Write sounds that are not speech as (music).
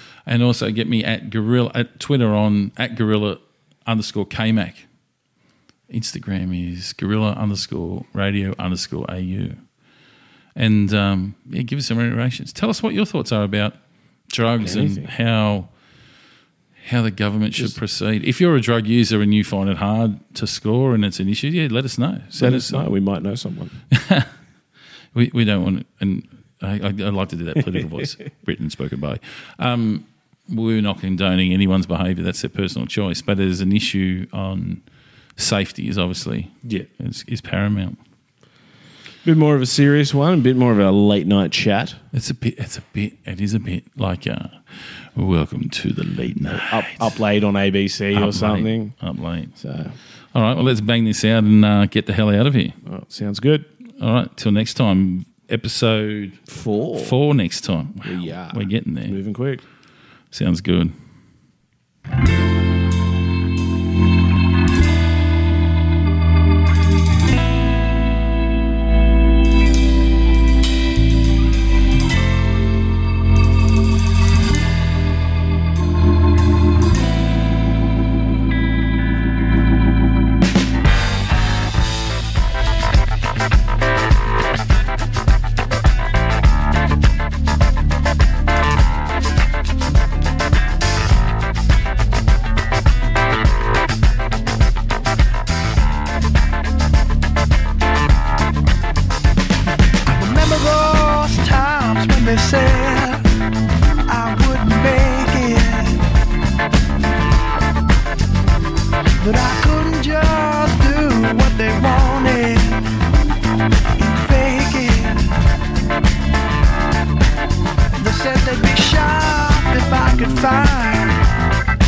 And also get me at Gorilla, at Twitter on at Gorilla underscore KMAC. Instagram is Gorilla underscore radio underscore AU. And um, yeah, give us some iterations. Tell us what your thoughts are about drugs Anything. and how how the government should proceed. If you're a drug user and you find it hard to score and it's an issue, yeah, let us know. let Send us know. We might know someone. we, we don't want to, and I, I, I like to do that political voice, (laughs) written and spoken by. Um, we're not condoning anyone's behaviour. That's their personal choice. But there's an issue on safety, is obviously Yeah. is, is paramount. bit more of a serious one, a bit more of a late night chat. It's a bit. It's a bit. It is a bit like uh, welcome to the late night. Up, up late on ABC Up or late, something. up late. So, All right. Well, let's bang this out and uh, get the hell out of here. well, sounds good. All right. Till next time. Episode Four. four next time. Wow, We are. We're getting there. Moving quick. Sounds good. But I couldn't just do what they wanted. Fake it. They said they'd be shocked if I could find.